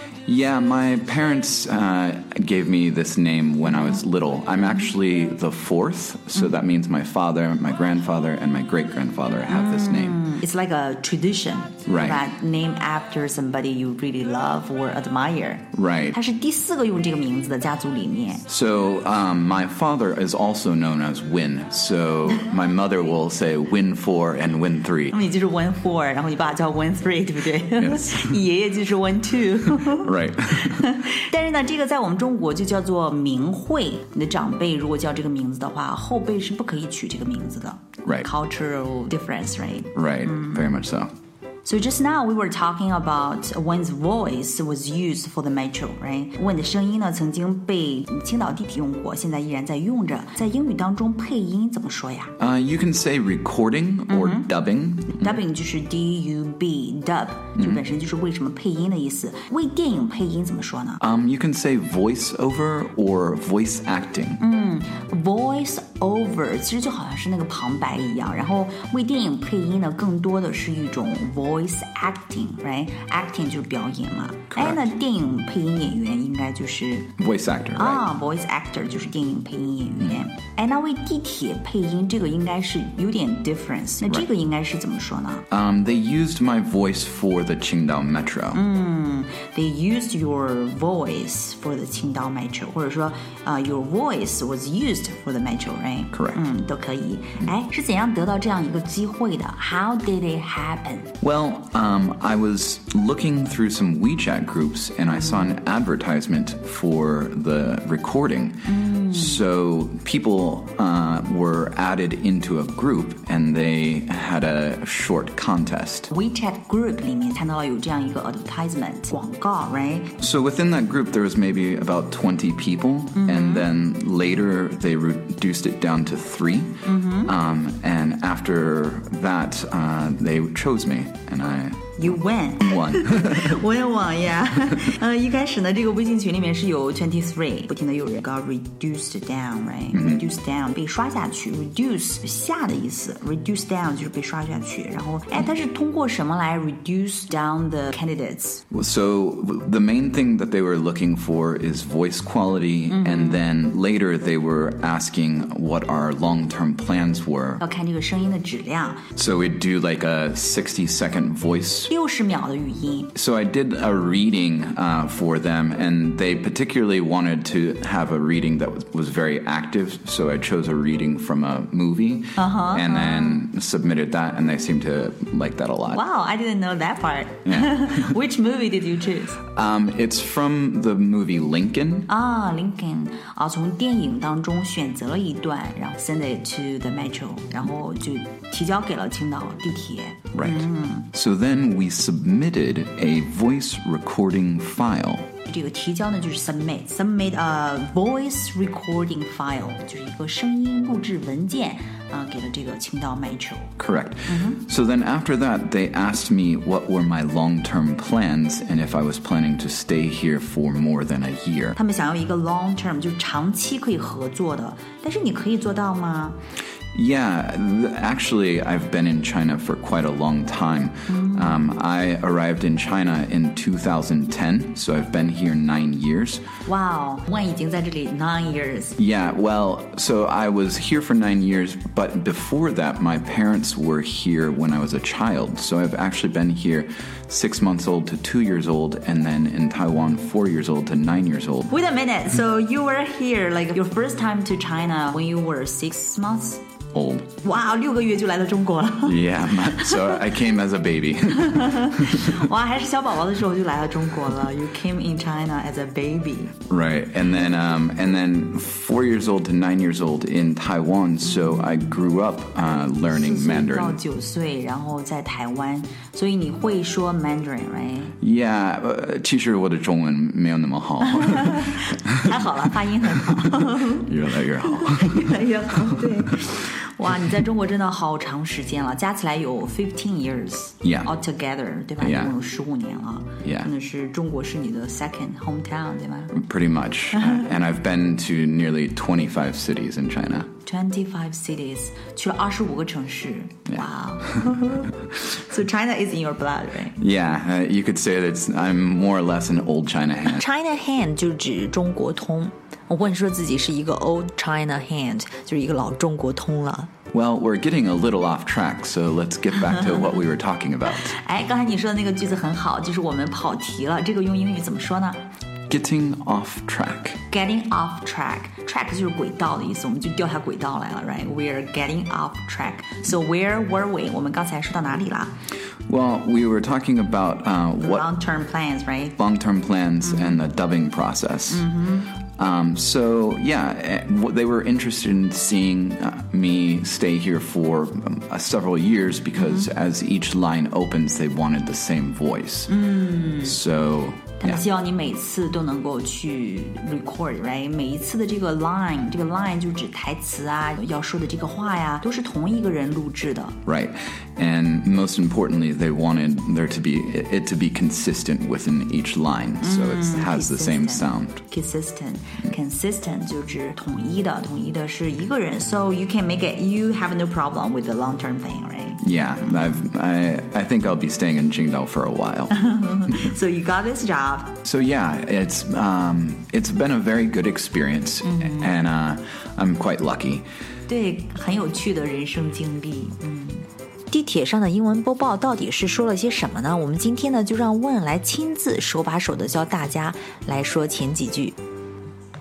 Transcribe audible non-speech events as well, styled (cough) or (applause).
Yeah, my parents uh, gave me this name when I was little. I'm actually the fourth, so that means my father, my grandfather, and my great grandfather have this name. It's like a tradition, Mm. Right. That name after somebody you really love or admire. Right. 他是第四个用这个名字的家族里面。 So um, my father is also known as Win. So my mother will say Win four and Win three. 那么你就是 one four，然后你爸叫 one three，对不对 Yes 你 (laughs) 爷爷就是 one two。 Right. (laughs) 但是呢，这个在我们中国就叫做名讳。你的长辈如果叫这个名字的话，后辈是不可以取这个名字的。 Right. Cultural difference, right? right. Very much so. So just now we were talking about when's voice was used for the metro, right? When 的声音呢曾经被青岛地铁用过，现在依然在用着。在英语当中，配音怎么说呀 Uh, you can say recording or dubbing. ？Dubbing 就是 D U B dub，就本身就是为什么配音的意思。为电影配音怎么说呢 Um, you can say voiceover or voice acting. ？Voice over 其实就好像是那个旁白一样，然后为电影配音呢，更多的是一种 voice acting，right？Acting 就是表演嘛。哎，那电影配音演员应该就是。 Voice actor, right? 啊、v o i c e actor 就是电影配音演员。哎，那为地铁配音这个应该是有点 difference，那这个应该是怎么说呢 Um, they used my voice for the Qingdao Metro. ？They used your voice for the 青岛 metro，或者说啊、y o u r voice was used for the metro，right？ Correct 嗯，都可以。哎，是怎样得到这样一个机会的？How did it happen？ Well, um, I was looking through some WeChat groups and I saw an advertisement for the recording. So people uh, were added into a group and they had a short contest. WeChat Group 里面看到了有这样一个 advertisement 广告，right？ So within that group, there was maybe about 20 people, and then later they reduced it down to 3 Um, and after that, uh, they chose me and I You win。 won. 我也网呀， (laughs) 呃，一开始呢，这个微信群里面是有 twenty three，不停的有人搞 reduced down，right？reduced down 被刷下去，reduce 下的意思，reduce down 就是被刷下去。然后，哎，它是通过什么来 reduce down the candidates？ So the main thing that they were looking for is voice quality, and then later they were asking what our long-term plans were. 要看这个声音的质量， So we'd do like a 60-second voice. 六十秒的语音。 So I did a reading uh, for them, and they particularly wanted to have a reading that was, was very active. So I chose a reading from a movie, and then submitted that, and they seemed to like that a lot. Wow, I didn't know that part. Yeah. (laughs) Which movie did you choose? Um, it's from the movie Lincoln. 啊，Lincoln 啊，从电影当中选择了一段，然后 send it to the metro，然后就提交给了青岛地铁。 Right. So then we submitted a voice recording file. 这个提交呢就是 submit submit a voice recording file，就是一个声音录制文件啊、给了这个青岛 metro。 Correct. So then after that, they asked me what were my long term plans and if I was planning to stay here for more than a year. 他们想要一个 long term，就是长期可以合作的，但是你可以做到吗？ Yeah, th- actually, I've been in China for quite a long time. Um, I arrived in China in 2010, so I've been here nine years. 哇哦，One 已经在这里 nine years， Yeah, well, so I was here for nine years, but before that, my parents were here when I was a child. So I've actually been here six months old to two years old, and then in Taiwan, four years old to nine years old. Wait a minute. So you were here like your first time to China when you were six months old. 哇，六个月就来到中国了， (laughs) Yeah, (laughs) my- so I came as a baby. (laughs) 哇，还是小宝宝的时候就来到中国了。You came in China as a baby. Right, and then um, and then four years old to nine years old in Taiwan. So I grew up uh, 四 learning 岁到 Mandarin. 九岁，然后在台湾，所以你会说哎 Mandarin，right？ Yeah, uh, teacher, what a 中文没有那么好，越来越好。还好了，发音很好，越来越好。 (laughs) 对，哇，你在中国真的好长时间了，加起来有 fifteen years Yeah. altogether，对吧？一 Yeah. 共有十五年了 Yeah. 真的是中国是你的 second hometown，对吧 Pretty much. Uh, and I've been to nearly 25 cities in China. ？Twenty five cities，去了二十五个城市， Yeah. 哇、So 哦 (laughs) China is in your blood，right？ Yeah, uh, you could say that I'm more or less an old China hand. China hand 就是指中国通。我不能说自己是一个 old China hand，就是一个老中国通了。 Well, we're getting a little off track, so let's get back to what we were talking about. 哎，刚才你说的那个句子很好，就是我们跑题了。这个用英语怎么说呢 Getting off track. ？Getting off track，track 就是轨道的意思，我们就掉下轨道来了，right？We are getting off track。So where were we？我们刚才说到哪里了 Well, we were talking about uh, what ？Long-term plans，right？ long term plans and the dubbing process. Um, so, yeah, eh, w- they were interested in seeing uh, me stay here for um, uh, several years because as each line opens, they wanted the same voice. So, 他们 yeah. 希望你每次都能够去 record，right？每一次的这个 line，这个 line 就指台词啊，要说的这个话呀，都是同一个人录制的。 Right, and most importantly, they wanted there to be it it to be consistent within each line, so it has the same sound. consistent consistent 就指统一的，统一的是一个人。So you can make it. You have no problem with the long term thing, right? Yeah, I've, I I think I'll be staying in Qingdao for a while. So you got this job. So yeah, it's um, it's been a very good experience, and uh, I'm quite lucky. 对，很有趣的人生经历。嗯。地铁上的英文播报到底是说了些什么呢？我们今天呢，就让问来亲自手把手的教大家来说前几句。